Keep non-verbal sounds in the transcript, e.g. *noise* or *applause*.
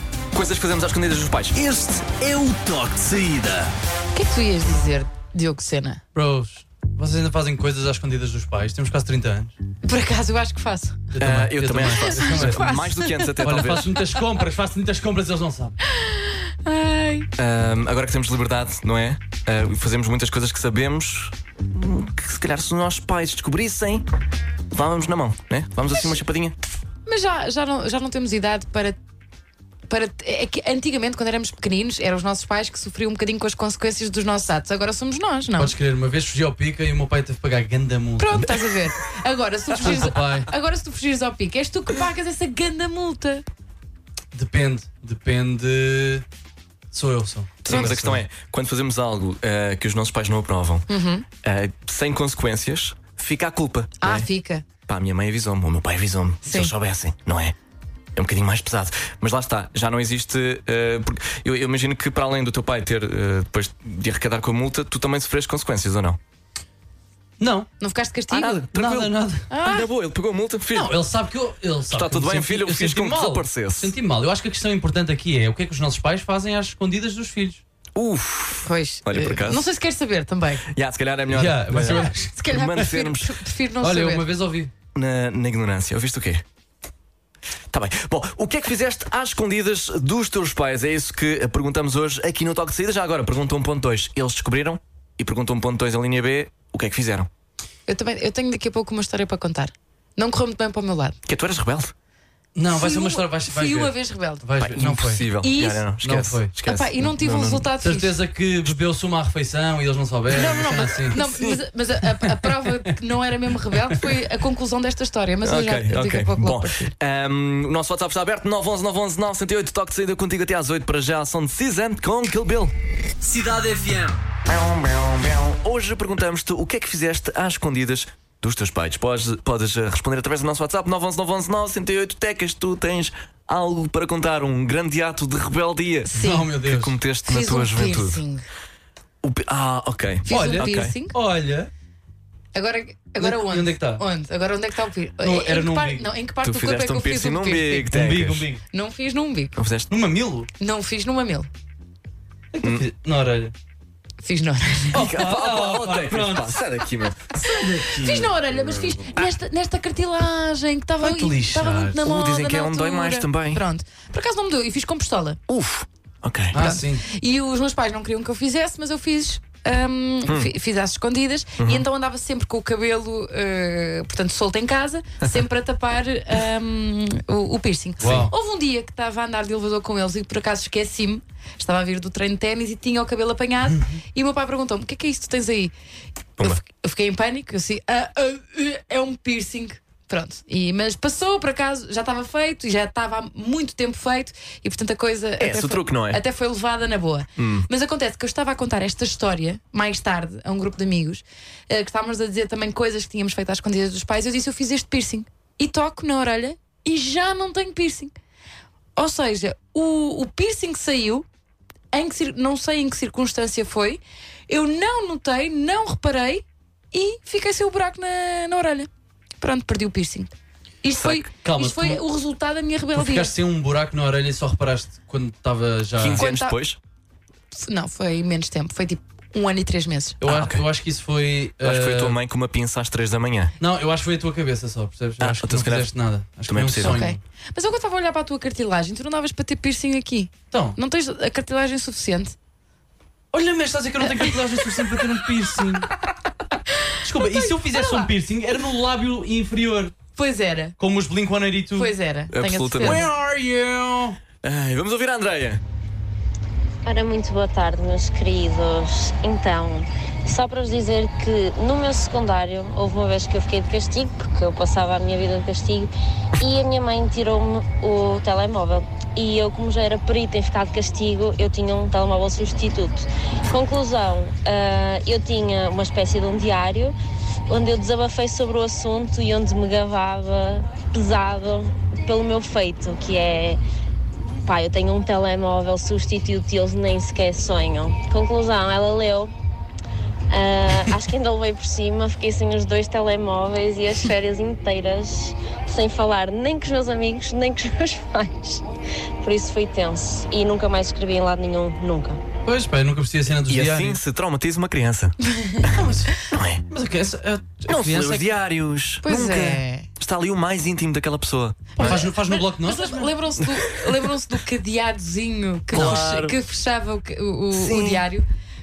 coisas que fazemos às escondidas dos pais. Este é o toque de saída. O que é que tu ias dizer, Diogo Sena? Bros, vocês ainda fazem coisas às escondidas dos pais? Temos quase 30 anos. Por acaso eu acho que faço. Eu Ah, eu, também acho faço. que Eu também. faço. Mais do que antes, até Olha, talvez. faço muitas compras, faço muitas compras e eles não sabem. Ai. Ahm, agora que temos liberdade, não é? Ah, fazemos muitas coisas que sabemos hum, que, se calhar, se os nossos pais descobrissem, vávamos na mão, né? Vamos assim uma chapadinha. Mas já, já, não, já não temos idade para. para é que antigamente, quando éramos pequeninos, eram os nossos pais que sofriam um bocadinho com as consequências dos nossos atos. Agora somos nós, não? Podes crer, uma vez fugi ao pica e o meu pai teve que pagar ganda multa. Pronto, estás a ver. *laughs* Agora, se tu fugires, Ah, pai. agora, se tu fugires ao pico, és tu que pagas essa ganda multa. Depende, depende. Sou eu, sou. Sim, mas a questão é: quando fazemos algo ah, que os nossos pais não aprovam, Uhum. ah, sem consequências, fica a culpa. não Ah, é? fica. Pá, a minha mãe avisou-me, o meu pai avisou-me. Se Sim. eles soubessem, não é? É um bocadinho mais pesado. Mas lá está, já não existe. eh, porque eu, eu imagino que, para além do teu pai ter eh, depois de arrecadar com a multa, tu também sofreste consequências ou não? Não, Ah, Não ficaste de castigo? nada, nada. Ah, na boa, ele pegou a multa, filho. Não, ele sabe que eu. Ele sabe Está que eu me tudo bem, senti- filho, eu fiz senti com que mal. desaparecesse. Senti mal. Eu acho que a questão importante aqui é o que é que os nossos pais fazem às escondidas dos filhos. Uf! Pois. Olha, por eh, acaso. Não sei se queres *laughs* saber também. Yeah, se calhar é melhor. Yeah, mas eu- eh, *laughs* Se calhar prefiro, Mantermos- prefiro não Olha, eu saber. uma vez ouvi. na, na ignorância. Ouviste o quê? Tá bem. Bom, o que é que fizeste às escondidas dos teus pais? É isso que perguntamos hoje aqui no Toque de Saída. Já agora, pergunta 1.2. Eles descobriram? E pergunta 1.2 em linha B, o que é que fizeram? Eu também eu tenho daqui a pouco uma história para contar. Não correu muito bem para o meu lado. Que tu eras rebelde? Não, vai Fui ser uma uma- história. Vais, vais fui ver. uma vez *laughs* rebelde. Vais Pá, ver. Não foi. impossível. Isso- Já, não, esquece, Não foi. esquece. Epá, e não tive um resultado fixe. Certeza que bebeu-se uma à refeição e eles não souberam. Não, não, não, cena mas, assim. não, mas- mas a, a- a prova de que não era mesmo rebelde foi a conclusão desta história. Mas eu já Ok, eu assim. digo ok. a pouco logo Bom, para ti. ahm, o nosso WhatsApp está aberto 911 911 908 Toque de saída contigo até às 8 para já. São de Season com Kill Bill. Cidade FM. Hoje perguntamos-te o que é que fizeste às escondidas dos teus pais. Podes, podes eh, responder através do nosso WhatsApp 911 911 908 Tecas. Tu tens algo para contar, um grande ato de rebeldia Sim, Oh, meu que Deus. cometeste na fiz tua um juventude. piercing. O pi- ah, ok. Fiz Olha, um ok. piercing. Olha, Agora, agora E onde? onde é que está? Onde? Agora onde é que está o piercing? Não, era em que no par- umbigo. não, em que Tu parte do corpo é fizeste que um eu fiz piercing o no umbigo, piercing? umbigo, Tecas. umbigo. Não fiz no umbigo. Não fizeste? No mamilo? Não fiz no mamilo. Hum. É que eu fiz- Na orelha. Fiz na orelha. Opa, opa, *laughs* opa, ontem. pronto. Pá, Sai *laughs* daqui, meu. Fiz na orelha, mas fiz nesta, nesta cartilagem que estava Vai-te aí- lixar. estava muito na Uh, moda. dizem que é na onde dói altura. mais também. Pronto. Por acaso não me deu e fiz com pistola. Uf. Ok. Ah, sim. E os meus pais não queriam que eu fizesse, mas eu fiz. hum, fi- Fiz às escondidas e então andava sempre com o cabelo, eh, portanto, solto em casa, sempre a tapar hum, o, o piercing. Uau. Houve um dia que estava a andar de elevador com eles e por acaso esqueci-me, estava a vir do treino de ténis e tinha o cabelo apanhado. E o meu pai perguntou-me: O que é que é isso que tu tens aí? Eu, Pumba. fi- eu fiquei em pânico, eu disse: "Ah, ah, ah, É um piercing. Pronto, e, mas passou por acaso, já estava feito e já estava há muito tempo feito, e portanto a coisa até esse o foi- truque, não é? até foi levada na boa. Mas acontece que eu estava a contar esta história mais tarde a um grupo de amigos, eh, que estávamos a dizer também coisas que tínhamos feito às escondidas dos pais. Eu disse: Eu fiz este piercing e toco na orelha e já não tenho piercing. Ou seja, o, o piercing que saiu, em que cir- não sei em que circunstância foi, eu não notei, não reparei e fiquei sem o buraco na, na orelha. Pronto, perdi o piercing. Isto Será foi, que- Calma, isto foi tu- o resultado da minha Tu rebeldia. ficaste sem um buraco na orelha e só reparaste quando estava já. 15 anos Quando tá- depois? Não, foi menos tempo. Foi tipo um ano e três meses. Eu, Ah, acho, ok. eu acho que isso foi. Eu Acho que foi a eh, tua mãe com uma pinça às 3 da manhã. Não, eu acho que foi a tua cabeça só, percebes? Eu Ah, acho que então não se calhar- fizeste nada. Acho Também é que foi um possível. sonho. Ok. Mas eu quando estava a olhar para a tua cartilagem, tu não davas para ter piercing aqui. Então, Não tens a cartilagem suficiente? olha-me, estás a dizer que eu não tenho cartilagem suficiente para ter um piercing. *laughs* Desculpa, e se eu fizesse um piercing, era no lábio inferior, Então, Pois era. como os Blink 182. Pois era. Tenho a Absolutamente. Where certeza. are you? Ai, vamos ouvir a Andreia. Ora, muito boa tarde, meus queridos. Então, só para vos dizer que no meu secundário houve uma vez que eu fiquei de castigo, porque eu passava a minha vida de castigo, e a minha mãe tirou-me o telemóvel. E eu, como já era perita em ficar de castigo, eu tinha um telemóvel substituto. Conclusão, ah, eu tinha uma espécie de um diário onde eu desabafei sobre o assunto e onde me gabava pesado pelo meu feito, que é Pá, eu tenho um telemóvel substituto e eles nem sequer sonham. Conclusão, ela leu. Ah, acho que ainda levei por cima, fiquei sem os dois telemóveis e as férias inteiras sem falar nem com os meus amigos, nem com os meus *laughs* pais. Por isso foi tenso e nunca mais escrevi em lado nenhum, nunca. Pois pá, eu nunca percebi a cena dos E assim diários. se traumatiza uma *laughs* criança. Não é? Mas o que é essa? a- a Não se lê criança os é que- diários. Pois Nunca. é. Está ali o mais íntimo daquela pessoa. Pá, Faz, no- faz no bloco de Mas notas? mano. lembram-se do, lembram-se do cadeadozinho que, Claro. fecha- que fechava o, ca- o- o- o Sim. diário?